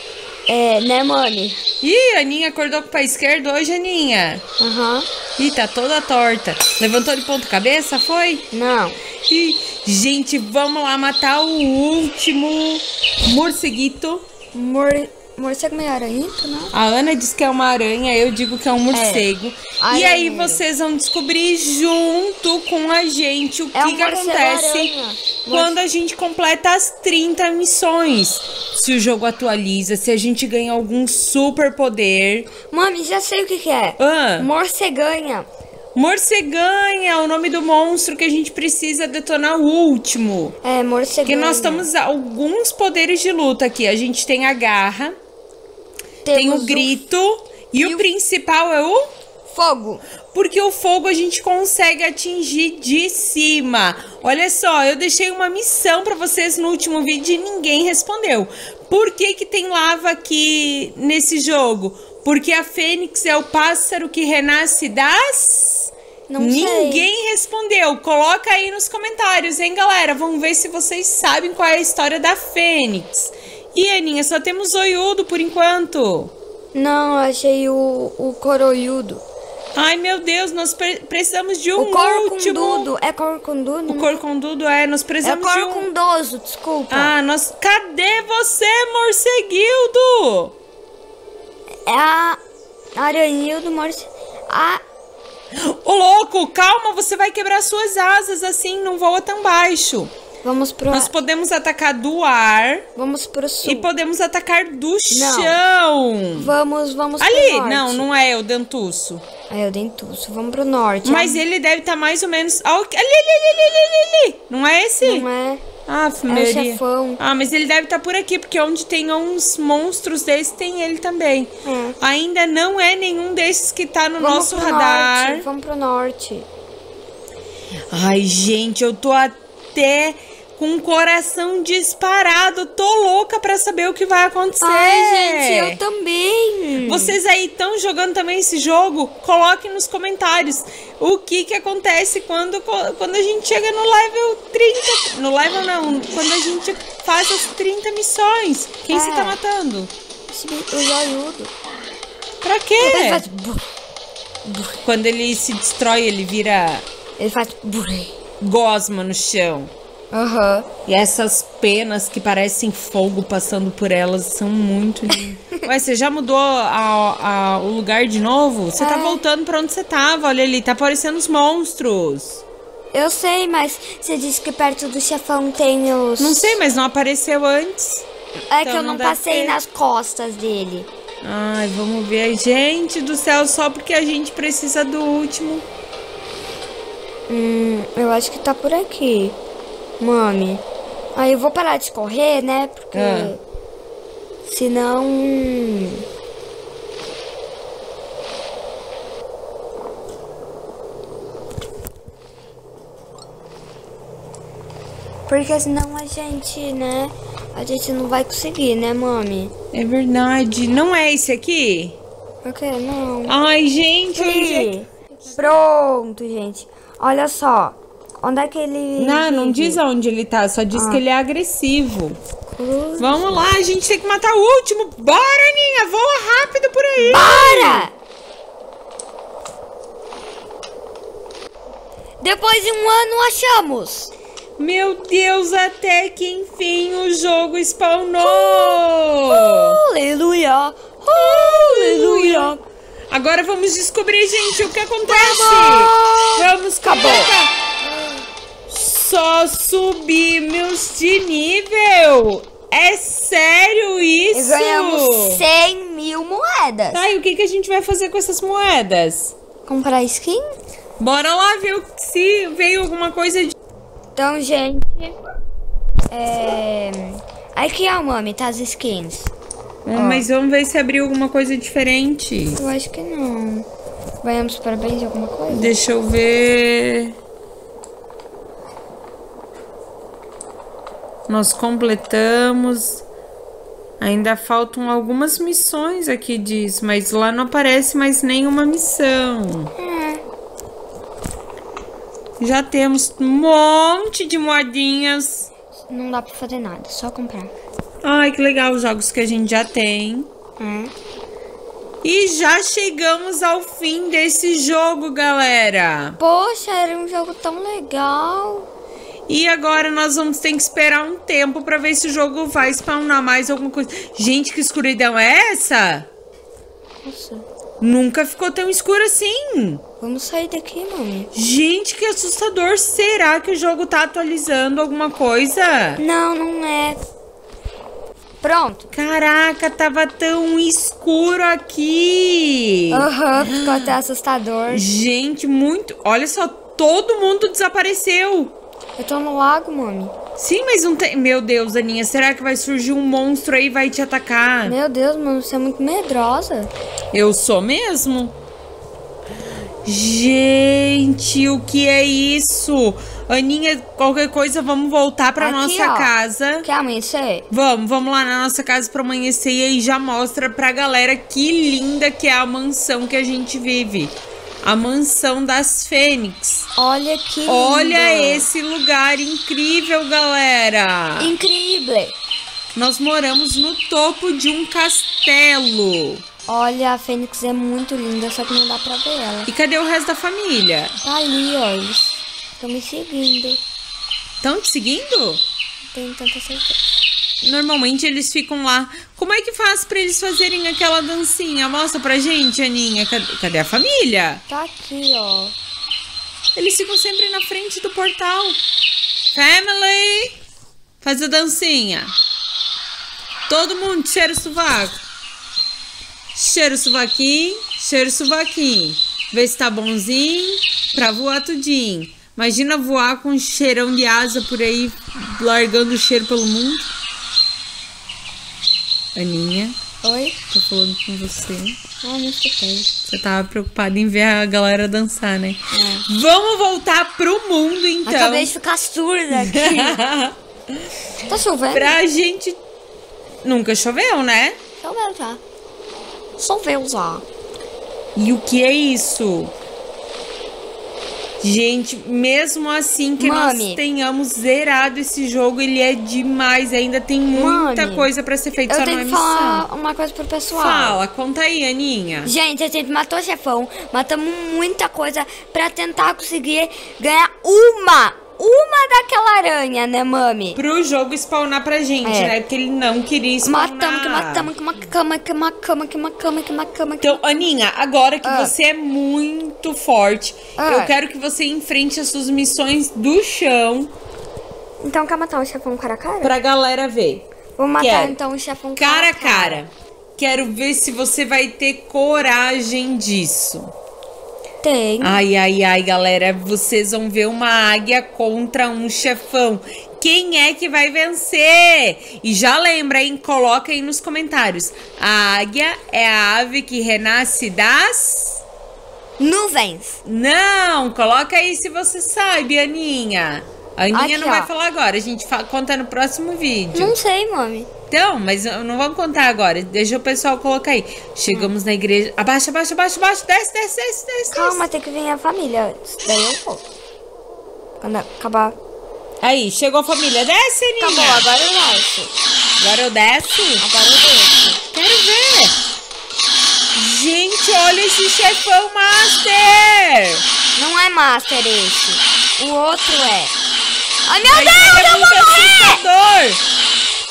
é, né, mãe? Ih, a Aninha acordou com o pé esquerdo hoje, Aninha. Aham. Ih, tá toda torta. Levantou de ponta cabeça, foi? Não. Ih, gente, vamos lá matar o último morceguito. Mor morcego meio aranhento, né? A Ana diz que é uma aranha, eu digo que é um morcego. E aí vocês vão descobrir junto com a gente o É que, um que acontece aranha. quando a gente completa as 30 missões. Se o jogo atualiza, se a gente ganha algum super poder. Mami, já sei o que, que é. Ah, Morceganha. morceganha é o nome do monstro que a gente precisa detonar o último. É, morceganha. Porque nós temos alguns poderes de luta aqui. A gente tem a garra, tem o grito e, o, o- principal é o Fogo. porque o fogo a gente consegue atingir de cima. Olha só, eu deixei uma missão pra vocês no último vídeo e ninguém respondeu. Por que que tem lava aqui nesse jogo? Porque a fênix é o pássaro que renasce das Não sei. Ninguém respondeu. Coloca aí nos comentários, hein, galera? Vamos ver se vocês sabem qual é a história da Fênix. E Aninha, só temos Oiudo por enquanto. Não, achei o, o coroiudo. Ai, meu Deus, nós pre- precisamos de um o último. corcundudo. É corcundudo? O corcundudo é, nós É precisamos de um. corcundoso, desculpa. Ah, nós. Cadê você, morceguildo? É a aranhildo morce... A... Ô, louco, calma, você vai quebrar suas asas assim, não voa tão baixo. Vamos pro... Nós podemos atacar do ar Vamos pro sul. e podemos atacar do chão. Vamos, vamos pro Ali, norte. não, não é o dentuço. É o dentuço. Vamos pro norte. Mas ele deve estar mais ou menos. Ali, ali, ali, ali, ali, ali. Não é esse? Não é... Ah, É o Maria. chefão. Ah, mas ele deve estar por aqui, porque onde tem uns monstros desses, tem ele também. É. Ainda não é nenhum desses que tá no Vamos nosso pro radar. Norte. Vamos pro norte. Ai, gente, eu tô até com o coração disparado. Tô louca pra saber o que vai acontecer. Ai, gente, eu também. Vocês aí estão jogando também esse jogo? Coloquem nos comentários o que que acontece quando, quando a gente chega no level 30. No level não, quando a gente faz as 30 missões. Quem você É. tá matando? O joiudo. Pra quê? Ele faz... bu- Quando ele se destrói, ele vira Ele faz... gosma no chão. Aham. E essas penas que parecem fogo passando por elas são muito lindas. Ué, você já mudou a- a- o lugar de novo? Você tá É. voltando pra onde você tava, olha ali, tá aparecendo os monstros. Eu sei, mas você disse que perto do chefão tem os... Não sei, mas não apareceu antes. É então que eu não não, passei ter. nas costas dele. Ai, vamos ver. Gente do céu, só porque a gente precisa do último. Hum, eu acho que tá por aqui. Mami. Aí eu vou parar de correr, né? Porque... Ah. Senão... Porque senão a gente, né? A gente não vai conseguir, né, mami? É verdade. Não é esse aqui? Quê? Não. Ai, gente. Pronto, gente. Olha só. Onde é que ele. Não, não diz aonde ele tá, só diz Ah. que ele é agressivo. Cruz. Vamos lá, a gente tem que matar o último. Bora, Aninha, voa rápido por aí. Para! Depois de um ano achamos. Meu Deus, até que enfim o jogo spawnou. Aleluia! Aleluia! Agora vamos descobrir, gente, o que acontece. Vamos! Só subimos de nível. É sério E isso? ganhamos 100 mil moedas. Tá, e o que, que a gente vai fazer com essas moedas? Comprar skin? Bora lá ver se veio alguma coisa de. Então, gente. É. Aqui, ó, mami, tá as skins. Hum, Mas vamos ver se abriu alguma coisa diferente. Eu acho que não. Ganhamos parabéns de alguma coisa? Deixa eu ver. Nós completamos. Ainda faltam algumas missões aqui diz, mas lá não aparece mais nenhuma missão. É. Já temos um monte de moedinhas. Não dá pra fazer nada, só comprar. Ai, que legal os jogos que a gente já tem. É. E já chegamos ao fim desse jogo, galera. Poxa, era um jogo tão legal. E agora nós vamos ter que esperar um tempo pra ver se o jogo vai spawnar mais alguma coisa. Gente, que escuridão é essa? Nossa. Nunca ficou tão escuro assim. Vamos sair daqui, mami. Gente, que assustador. Será que o jogo tá atualizando alguma coisa? Não, não é. Pronto. Caraca, tava tão escuro aqui. Aham, ficou até assustador. Gente, muito. Olha só, todo mundo desapareceu. Eu tô no lago, mami. Sim, mas não tem. Meu Deus, Aninha, será que vai surgir um monstro aí e vai te atacar? Meu Deus, mano, você é muito medrosa. Eu sou mesmo. Gente, o que é isso? Aninha, qualquer coisa, vamos voltar pra Aqui, nossa ó. casa. Quer amanhecer? Vamos, vamos lá na nossa casa pra amanhecer e aí já mostra pra galera que linda que é a mansão que a gente vive. A mansão das Fênix. Olha que lindo. Olha esse lugar incrível, galera. Incrível. Nós moramos no topo de um castelo. Olha, a Fênix é muito linda, só que não dá pra ver ela. E cadê o resto da família? Tá ali, ó. Eles estão me seguindo. Estão te seguindo? Não tenho tanta certeza. Normalmente eles ficam lá. Como é que faz pra eles fazerem aquela dancinha? Mostra pra gente, Aninha. Cadê, cadê a família? Tá aqui, ó. Eles ficam sempre na frente do portal. Family! Faz a dancinha. Todo mundo cheira o sovaco. Cheira o sovaquinho, cheira o sovaquinho. Vê se tá bonzinho pra voar tudinho. Imagina voar com um cheirão de asa por aí, largando o cheiro pelo mundo. Aninha, Oi? tô falando com você. Ah, não escutei. Você tava preocupada em ver a galera dançar, né? É. Vamos voltar pro mundo, então. Acabei de ficar surda aqui. tá chovendo? pra gente. Nunca choveu, né? Choveu já. Choveu já. E o que é isso? Gente, mesmo assim que nós Mami. tenhamos zerado esse jogo, ele é demais. Ainda tem muita Mami, coisa pra ser feita Eu só não tenho que falar uma coisa pro pessoal. Fala, conta aí, Aninha. Gente, a gente matou o chefão, matamos muita coisa pra tentar conseguir ganhar uma, uma daquela aranha, né, mami? Pro jogo spawnar pra gente, É. né? Porque ele não queria spawnar. Matamos, que matamos, que uma cama, que uma cama, que uma cama, que uma cama. Então, Aninha, agora que Ah. você é muito forte, Ah. eu quero que você enfrente as suas missões do chão Então quer matar o chefão cara a cara? pra galera ver. Vou matar Quero. então o chefão Cara a cara. Quero ver se você vai ter coragem disso. Tem. Ai, ai, ai, galera. Vocês vão ver uma águia contra um chefão. Quem é que vai vencer? E já lembra, hein? Coloca aí nos comentários. A águia é a ave que renasce das. Nuvens. Não, coloca aí se você sabe, Aninha. A Aninha Aqui, não vai ó. falar agora, a gente conta no próximo vídeo. Não sei, mami. Então, mas não vamos contar agora. Deixa o pessoal colocar aí. Chegamos na igreja. Abaixa, abaixa, abaixa, abaixa. Desce, desce, desce, desce. Calma, tem que vir a família antes. Daí eu vou. Quando acabar. Aí, chegou a família. Desce, Aninha. Acabou, agora eu desço. Agora eu desço. Agora eu desço. Quero ver. Gente, olha esse chefão master. Não é Master esse. O outro é. Ai, meu Mas Deus, é eu vou morrer! assustador.